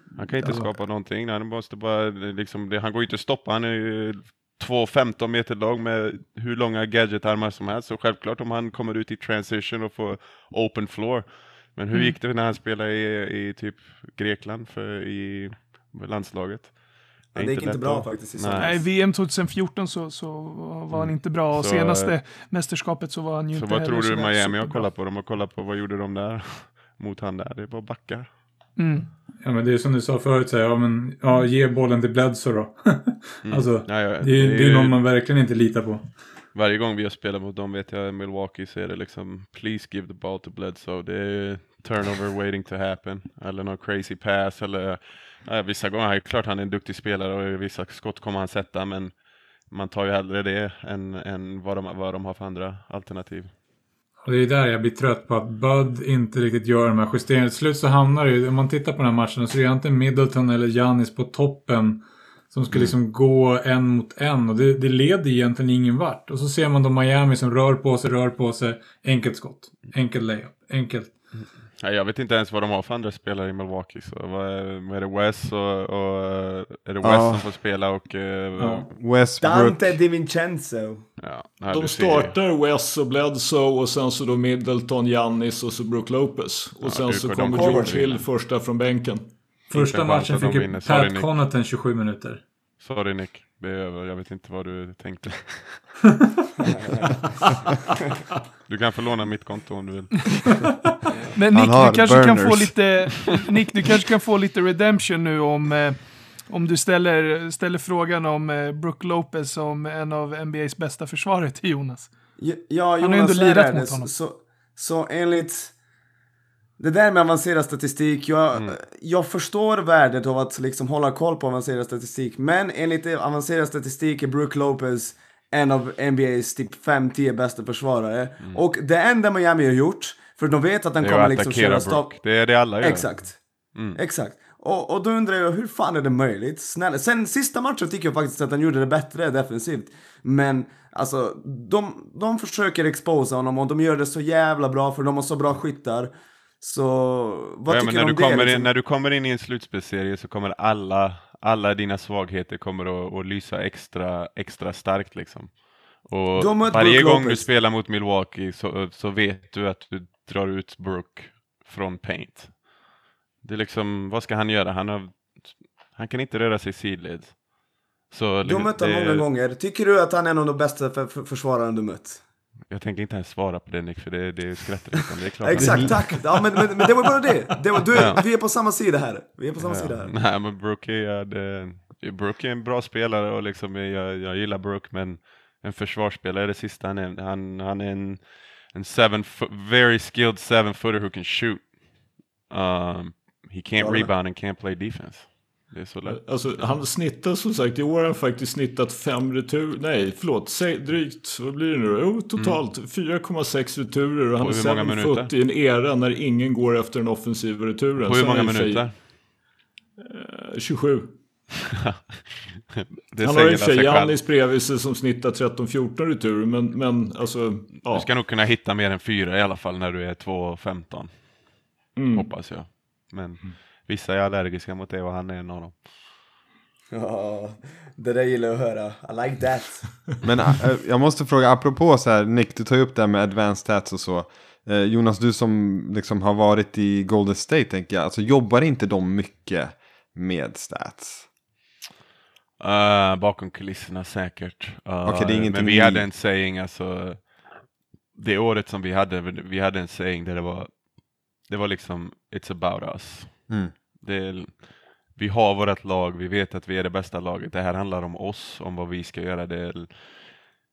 Han kan inte skapa någonting. Han måste bara, eh, liksom, det, han går ju inte att stoppa. Han är ju 2,15 meter lång med hur långa gadgetarmar som helst. Så självklart om han kommer ut i transition och får open floor. Men hur gick det när han spelade i, i typ Grekland för, i landslaget? Ja, det gick inte bra att- faktiskt i Nej. VM 2014 så, så var han inte bra och Så, senaste mästerskapet så var han ju Så inte vad tror heller du Miami har kollat på? De har kollat på vad gjorde de där mot han där? Det är bara backar. Mm. Ja men det är som du sa förut, så här, ja, men, ja, ge bollen till Bledsoe då. alltså, Ja, ja, det, är, det är det är ju- någon man verkligen inte litar på. Varje gång vi har spelat mot dem vet jag i Milwaukee så är det liksom Please give the ball to Bledsoe. Det är turnover waiting to happen. Eller någon crazy pass eller ja, vissa gånger, är klart han är en duktig spelare och vissa skott kommer han sätta men man tar ju hellre det än, än vad, de, vad de har för andra alternativ. Och det är där jag blir trött på att Bud inte riktigt gör de här justeringarna. Till slut så hamnar det ju, om man tittar på den här matchen så är det antingen Middleton eller Janis på toppen som ska liksom gå en mot en och det, det leder egentligen ingen vart. Och så ser man då Miami som rör på sig, rör på sig. Enkelt skott, enkelt layup, enkelt. Nej, jag vet inte ens vad de har för andra spelare i Milwaukee. Så vad är, vad är det Wes och, och är det Wes Ja. som får spela och... eh, Ja. Westbrook. Dante DiVincenzo. ja, ja, De startar Wes och Bledsoe och sen så då Middleton, Giannis och så Brook Lopez. Och sen det- så kommer George. Hill första från bänken. Första matchen fick ju Pat. Connaughton 27 minuter. Sorry Nick, det är över. Jag vet inte vad du tänkte. du kan få låna mitt konto om du vill. Men Han Nick, har du kanske kan få lite... Nick, du kanske kan få lite redemption nu om... Eh, om du ställer, ställer frågan om eh, Brook Lopez som en av NBAs bästa försvarare till Jonas. Ja, ja ju ändå Jonas, så här lirat är det. mot honom. Så, så enligt det där med avancerad statistik, jag, Mm. jag förstår värdet av att liksom hålla koll på avancerad statistik. Men enligt avancerad statistik är Brook Lopez en av NBAs typ 5-10 bästa försvarare. Och det enda Miami har gjort, för de vet att Mm. Är kommer liksom köra stopp. Det är det alla gör. Exakt. Mm. Exakt. Och, och då undrar jag, hur fan är det möjligt? Snälla. Sen sista matchen tycker jag faktiskt att han gjorde det bättre defensivt. Men alltså, de, de försöker exposa honom och de gör det så jävla bra för de har så bra skyttar. Så vad Ja, tycker du när, om du det? kommer liksom? in, när du kommer in i en slutspelsserie så kommer alla, alla dina svagheter kommer att, att lysa extra, extra starkt liksom. Och varje gång du spelar mot Milwaukee så, så vet du att du drar ut Brook från paint. Det är liksom, vad ska han göra? Han, har, han kan inte röra sig i sidled. Så Du liksom, har mött honom många gånger. Tycker du att han är en av de bästa för, för, försvararna du mött? Jag tänker inte ens svara på det Nick, för det, det är skrattretande. Det är klart Exakt, tack! Ja, men, men, men det var bara det. det var, du, Ja. Vi är på samma sida här. Vi är på samma sida här. Nej men Brooke är, det, Brooke är en bra spelare och liksom jag, jag gillar Brooke men en försvarsspelare är det sista han är. Han, han är en, en seven foot, very skilled seven footer who can shoot. Um, he can't Ja, rebound and can't play defense. Det är så lätt. Alltså han snittar som sagt, i år har han faktiskt snittat fem retur, nej förlåt, se, drygt, vad blir det nu? Jo, totalt 4,6 returer och han är foot minuter? i en era när ingen går efter den offensiva returen. På hur många för sig, minuter? eh, 27. det han har för sig. Giannis bredvid sig som snittar 13-14 returer, men, men alltså, ja. Du ska nog kunna hitta mer än fyra i alla fall när du är 2,15. Mm. Hoppas jag. Men vissa är allergiska mot det och han är en av dem. Ja, det där gillar jag att höra. I like that. Men äh, jag måste fråga, apropå så här, Nick, du tar ju upp det här med advanced stats och så. Eh, Jonas, du som liksom har varit i Golden State, tänker jag, alltså jobbar inte de mycket med stats? Uh, bakom kulisserna säkert. Uh, Okej, det är ingenting men vi hade en saying, alltså. Det året som vi hade, vi hade en saying där det var, det var liksom, it's about us. Mm. Det är, vi har vårt lag, vi vet att vi är det bästa laget. Det här handlar om oss, om vad vi ska göra. Det, är-